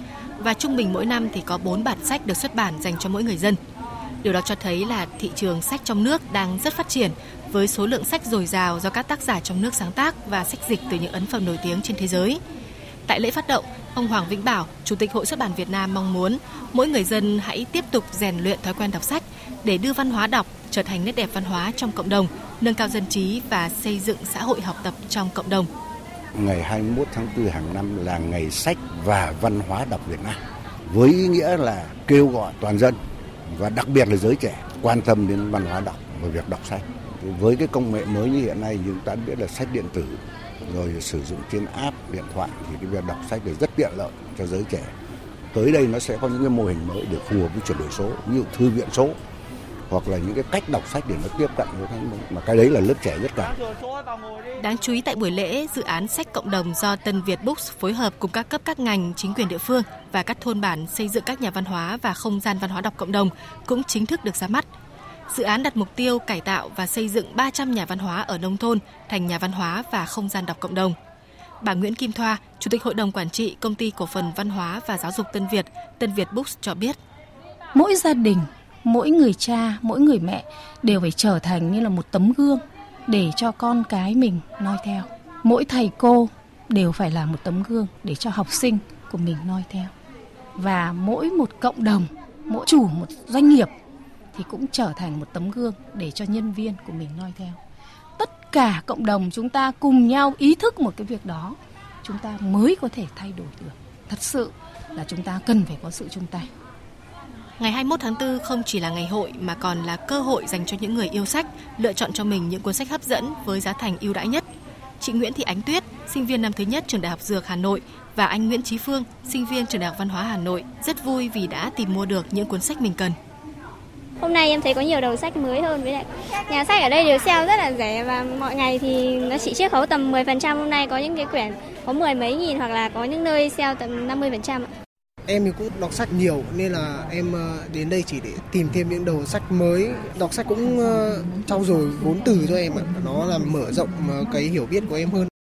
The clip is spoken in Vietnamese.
và trung bình mỗi năm thì có 4 bản sách được xuất bản dành cho mỗi người dân. Điều đó cho thấy là thị trường sách trong nước đang rất phát triển với số lượng sách dồi dào do các tác giả trong nước sáng tác và sách dịch từ những ấn phẩm nổi tiếng trên thế giới. Tại lễ phát động, ông Hoàng Vĩnh Bảo, Chủ tịch Hội xuất bản Việt Nam mong muốn mỗi người dân hãy tiếp tục rèn luyện thói quen đọc sách để đưa văn hóa đọc trở thành nét đẹp văn hóa trong cộng đồng, nâng cao dân trí và xây dựng xã hội học tập trong cộng đồng. Ngày 21 tháng 4 hàng năm là ngày sách và văn hóa đọc Việt Nam với ý nghĩa là kêu gọi toàn dân và đặc biệt là giới trẻ quan tâm đến văn hóa đọc và việc đọc sách. Với cái công nghệ mới như hiện nay chúng ta biết là sách điện tử rồi sử dụng trên app điện thoại thì cái việc đọc sách thì rất tiện lợi cho giới trẻ. Tới đây nó sẽ có những cái mô hình mới để phù hợp với chuyển đổi số, ví dụ thư viện số hoặc là những cái cách đọc sách để nó tiếp cận với cái mà cái đấy là lớp trẻ rất cần. Đáng chú ý tại buổi lễ, dự án sách cộng đồng do Tân Việt Books phối hợp cùng các cấp các ngành, chính quyền địa phương và các thôn bản xây dựng các nhà văn hóa và không gian văn hóa đọc cộng đồng cũng chính thức được ra mắt. Dự án đặt mục tiêu cải tạo và xây dựng 300 nhà văn hóa ở nông thôn thành nhà văn hóa và không gian đọc cộng đồng. Bà Nguyễn Kim Thoa, Chủ tịch Hội đồng Quản trị Công ty Cổ phần Văn hóa và Giáo dục Tân Việt, Tân Việt Books cho biết. Mỗi gia đình, mỗi người cha, mỗi người mẹ đều phải trở thành như là một tấm gương để cho con cái mình noi theo. Mỗi thầy cô đều phải là một tấm gương để cho học sinh của mình noi theo. Và mỗi một cộng đồng, mỗi chủ một doanh nghiệp thì cũng trở thành một tấm gương để cho nhân viên của mình noi theo. Tất cả cộng đồng chúng ta cùng nhau ý thức một cái việc đó, chúng ta mới có thể thay đổi được. Thật sự là chúng ta cần phải có sự chung tay. Ngày 21 tháng 4 không chỉ là ngày hội mà còn là cơ hội dành cho những người yêu sách lựa chọn cho mình những cuốn sách hấp dẫn với giá thành ưu đãi nhất. Chị Nguyễn Thị Ánh Tuyết, sinh viên năm thứ nhất trường Đại học Dược Hà Nội và anh Nguyễn Chí Phương, sinh viên trường Đại học Văn hóa Hà Nội rất vui vì đã tìm mua được những cuốn sách mình cần. Hôm nay em thấy có nhiều đầu sách mới hơn với lại nhà sách ở đây đều sale rất là rẻ và mọi ngày thì nó chỉ chiết khấu tầm 10%. Hôm nay có những cái quyển có mười mấy nghìn hoặc là có những nơi sale tầm 50%. Em thì cũng đọc sách nhiều nên là em ờ, đến đây chỉ để tìm thêm những đầu sách mới. Đọc sách cũng ờ, trau dồi vốn từ cho em ạ. Nó làm mở rộng ờ, cái hiểu biết của em hơn.